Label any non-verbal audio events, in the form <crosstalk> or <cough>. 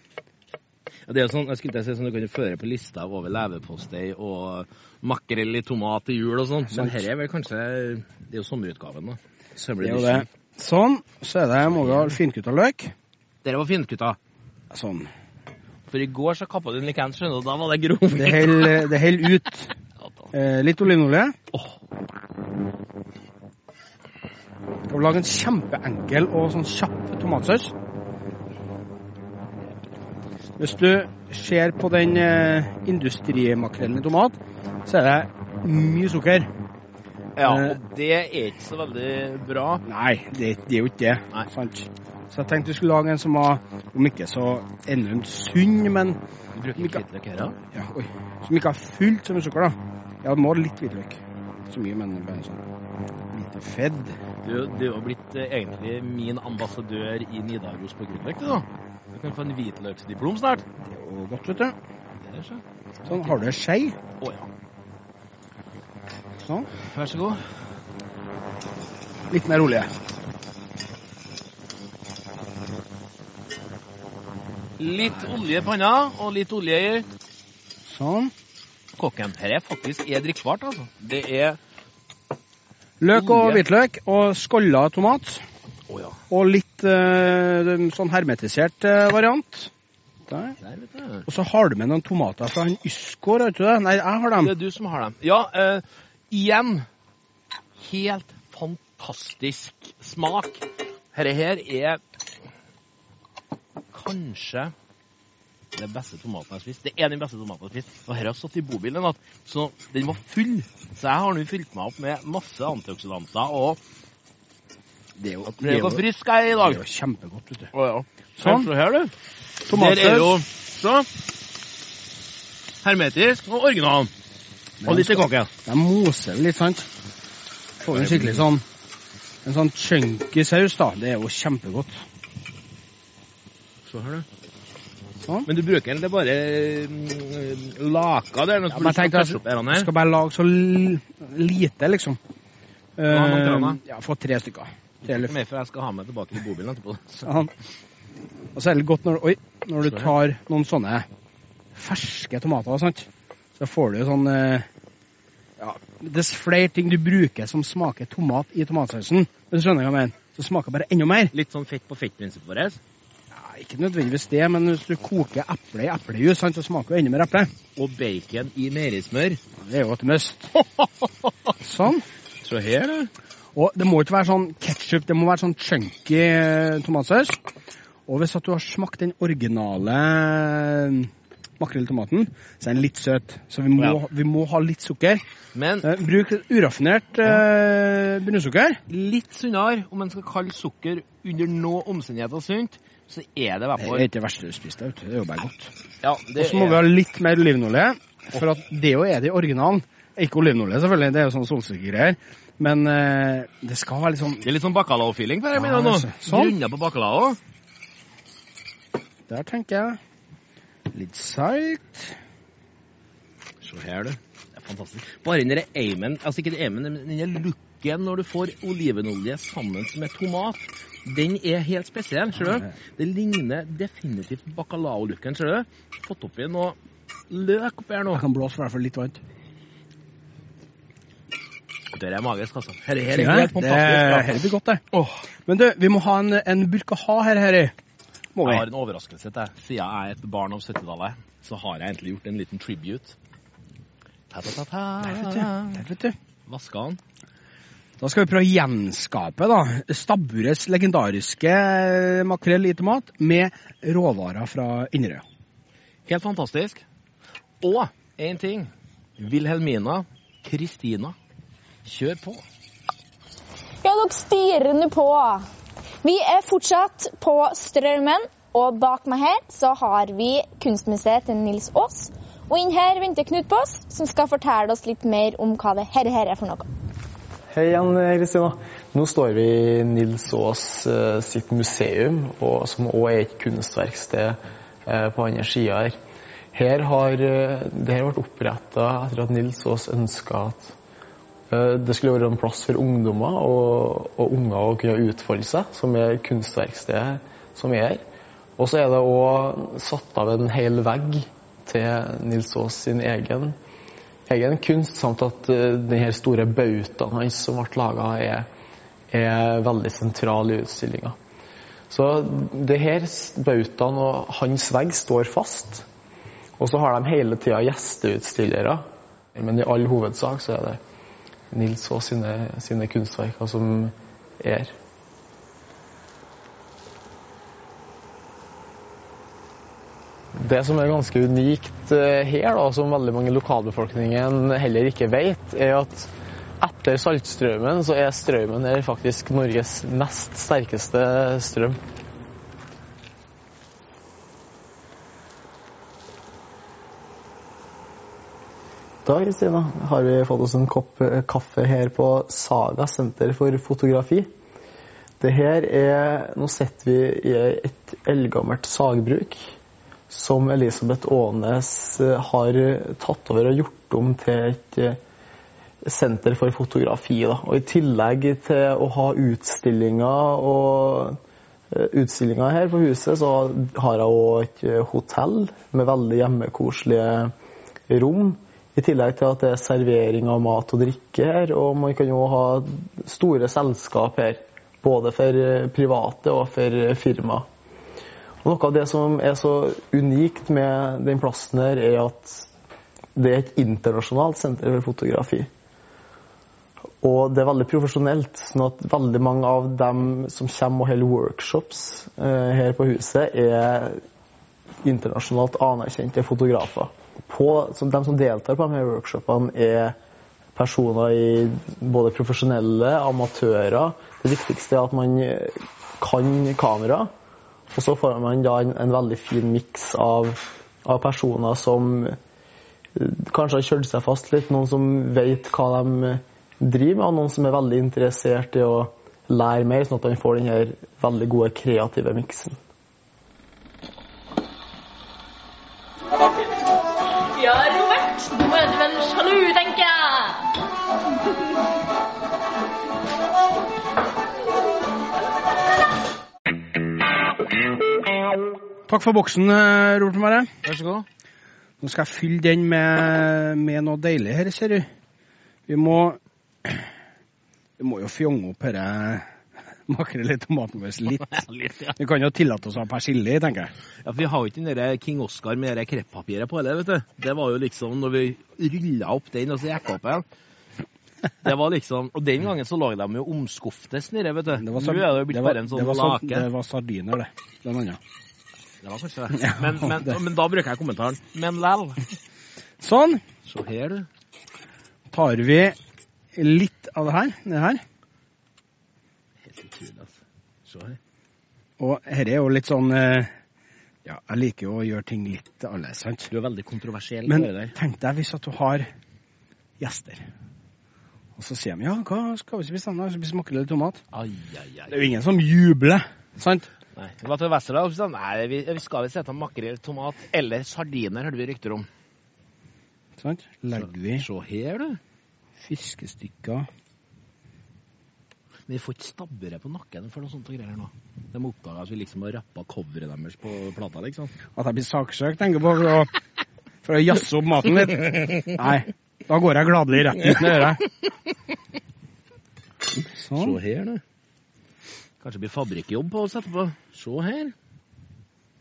Ja, det er jo sånn, jeg skulle ikke si sånn, Du kan jo føre på lista over leverpostei og makrell i tomat til jul og sånn. Men Sant. her er vel kanskje Det er jo sommerutgaven, da. Det er jo det. Sånn. Så er det må vi ha finkutta løk. Dere var finkutta. Sånn. For i går så kappa du en likens, skjønner du, og da var det grov. Det <laughs> holder det holder ut. Eh, litt olivenolje. Åh. Og lage en kjempeenkel og sånn kjapp tomatsaus. Hvis du ser på den eh, industrimakrellen i tomat, så er det mye sukker. Ja, og Eh, det er ikke så veldig bra. Nei, det, det er jo ikke det. Nei. Sant? Så jeg tenkte vi skulle lage en som var, om ikke så enormt sunn, men Du bruker Mika- ikke hvitløk her, ja? ja, oi, som ikke har fullt så mye sukker, da. Ja, det må ha litt hvitløk. Ikke så mye, men bare sånn lite fedd. Du, du har blitt eh, egentlig min ambassadør i Nidaros på Grünerløkka, du. Du kan få en hvitløksdiplom snart. Det er jo godt, vet du. Det er så. Sånn, har du ei skei? Å ja. Sånn. Vær så god. Litt mer olje. Litt olje i panna, og litt olje i Sånn. kokken. Her er faktisk er drikkbart, altså. Det er Løk og Olje. hvitløk og skålla tomat. Å ja. Og litt eh, sånn hermetisert eh, variant. Der. Der, vet du. Og så har du med noen tomater fra han Ysgård, vet du det? Nei, jeg har dem. Det er du som har dem. Ja, eh, igjen. Helt fantastisk smak. Dette her er kanskje den beste tomaten jeg har spist. Det er den beste tomaten jeg har spist. Og her har jeg stått i bobilen en natt, så den var full. Så jeg har nå fylt meg opp med masse antioksidanter og Det er jo, det prøvd er å jo, være det frisk jeg er i er dag. jo kjempegodt, vet du. Å, ja. Sånn. Se her, du. Tomater. Der er jo så. hermetisk og original. Og litt i kokken. Jeg moser det litt, sant? Får en skikkelig sånn En sånn chunky saus, da. Det er jo kjempegodt. Se her, du. Sånn. Men du bruker egentlig bare mm, laka der. Ja, men jeg tenkte at- Jeg skal bare lage så l- lite, liksom. har man til Uh, denne? ja, Få tre stykker. Tre eller Ikke mer, for jeg skal ha meg tilbake til bobilen etterpå. <laughs> sånn. Og så er det godt når, oi, når du Sorry. tar noen sånne ferske tomater, sant? så får du sånn eh, ja, Dess flere ting du bruker som smaker tomat i tomatsausen, men du skjønner hva jeg mener, så smaker det bare enda mer. Litt sånn fett på fett-prinsippet vårt. Ja, ikke nødvendigvis det, men hvis du koker eple i eplejus, sant, så smaker det enda mer eple. Og bacon i <laughs> meierismør. Det er jo et must. Sånn. Se her, du. Og det må ikke være sånn ketchup, det må være sånn chunky eh, tomatsaus. Og hvis at du har smakt den originale eh, makrelltomaten, så er den litt søt. Så vi må, Ja. vi må ha litt sukker. Men Eh, bruk uraffinert eh, brunsukker. litt sunnere, om en skal kalle sukker under noen omstendigheter sunt, så er det i hvert Det fall er ikke det verste du spiste, vet du. det er jo bare godt. ja, Og det så må vi er- ha litt mer olivenolje, for at det jo er det i originalen. Ikke olivenolje, selvfølgelig, det er jo sånn solsikkegreier. Men eh, det skal være litt sånn det er litt sånn bacalao-feeling på det. Ja, mener jeg nå. altså. Sånn. Grunna på bacalao. Der, tenker jeg. Litt salt. Se her, du. Det er fantastisk. Bare den der eimen, altså ikke den eimen, men den der looken når du får olivenolje sammen med tomat, den er helt spesiell, ser du. Det ligner definitivt bacalao-looken, ser du. Fått oppi noe løk oppi her nå. Jeg kan blåse i hvert fall litt varmt. Det er magisk, altså. Her Det er er helt fantastisk. helt godt, det. Ja. Åh, Men du, vi må ha en, en burk å ha her, Harry. Må vi? jeg har en overraskelse til deg. Siden jeg er et barn av 70-tallet, så har jeg egentlig gjort en liten tribute. Der, vet du. Ta-ta-ta-ta. Der, vet du. Vaska han. Da skal vi prøve å gjenskape da, stabburets legendariske makrell i tomat med råvarer fra Inderøya. Helt fantastisk. Og én ting. Wilhelmina, Kristina, kjør på. Ja, dere styrer nå på. Vi er fortsatt på Strømmen, og bak meg her så har vi kunstmuseet til Nils Aas. Og inn her venter Knut på oss, som skal fortelle oss litt mer om hva det her, her er for noe. Hei igjen, Kristina. Nå står vi i Nils Aas eh, sitt museum, og, som også er et kunstverksted eh, på andre sida her. Her har eh, det her ble oppretta etter at Nils Aas ønska at eh, det skulle være en plass for ungdommer og, og unger å kunne utfolde seg, som er kunstverkstedet som er her. Og så er det òg satt av en hel vegg til Nils Aas sin egen egen kunst, samt at eh, de her store bautaen hans som ble laga, er, er veldig sentral i utstillinga. Så det her s- bautaen og hans vegg står fast. Og så har de hele tida gjesteutstillere. Men i all hovedsak så er det Nils Aas sine, sine kunstverker som er her. Det som er ganske unikt eh, her, da, som veldig mange i lokalbefolkningen heller ikke vet, er at etter Saltstraumen så er strømmen her faktisk Norges nest sterkeste strøm. Da Kristina, har vi fått oss en kopp eh, kaffe her på Saga senter for fotografi. Det her er Nå sitter vi i et eldgammelt sagbruk som Elisabeth Aanes eh, har tatt over og gjort om til et eh, senter for fotografi. Da. Og I tillegg til å ha utstillinger og eh, utstillinger her på huset, så har jeg òg et eh, hotell med veldig hjemmekoselige rom. I tillegg til at det er servering av mat og drikke her, og man kan jo ha store selskap her. Både for eh, private og for eh, firmaer. Og Noe av det som er så unikt med den plassen her, er at det er et internasjonalt senter for fotografi. Og det er veldig profesjonelt, sånn at veldig mange av dem som kommer og holder workshops eh, her på huset, er internasjonalt anerkjente fotografer. På, som de som deltar på de her workshopene, er personer i både profesjonelle, amatører. Det viktigste er at man kan kamera. Og så får man da en, en veldig fin miks av, av personer som eh, kanskje har kjørt seg fast litt. Noen som vet hva de eh, driver med, og noen som er veldig interessert i å lære mer, sånn at man får den her veldig gode kreative miksen. Ja, Robert, nå er du vel sjalu, tenker jeg. Takk for boksen, eh, Robert Mare. Vær så god. Nå skal jeg fylle den med, med noe deilig her, ser du. Vi må Vi må jo fjonge opp dette <laughs> makrell i tomaten vår litt. Litt, <laughs> ja. Vi kan jo tillate oss å ha persille i, tenker jeg. Ja, for Vi har jo ikke den der King Oscar med det der krepppapiret på heller, vet du. Det var jo liksom når vi rulla opp den, og så gikk opp igjen. Det var liksom, Og den gangen så lagde de jo omskuftes nede, vet du. Det var, Nå er det jo det blitt var, bare en sånn det var, sard- lake. det var sardiner, det. Den andre. Det var kanskje det. Men, men, men da bruker jeg kommentaren. Men læl. Sånn. Se her, du. Tar vi litt av det her, det her. Helt utrolig, altså. Se her. Og dette er jo litt sånn eh, Ja, jeg liker jo å gjøre ting litt annerledes, sant? Du er veldig kontroversiell. Men du er der. tenk deg hvis at du har gjester, og så sier de ja, hva skal vi spise da? Skal vi Spise makrell i tomat? Ai, ai, Det er ai. jo ingen som jubler, sant? Nei. Det var til Westerdal. og så sa han, Nei, vi, vi skal visst spise makrell, tomat eller sardiner, hørte vi rykter om. sant? Legger vi Se her, du. fiskestykker Men vi får ikke stabbere på nakken for noe sånt og greier nå. De oppdaga at vi liksom har rappa coveret deres på plata, liksom. At jeg blir saksøkt, tenker jeg på, for å, for å jazze opp maten litt. Nei, da går jeg gladelig rett ut med øret. Sånn. Se her, du. Kanskje det blir fabrikkjobb på oss etterpå. Se her.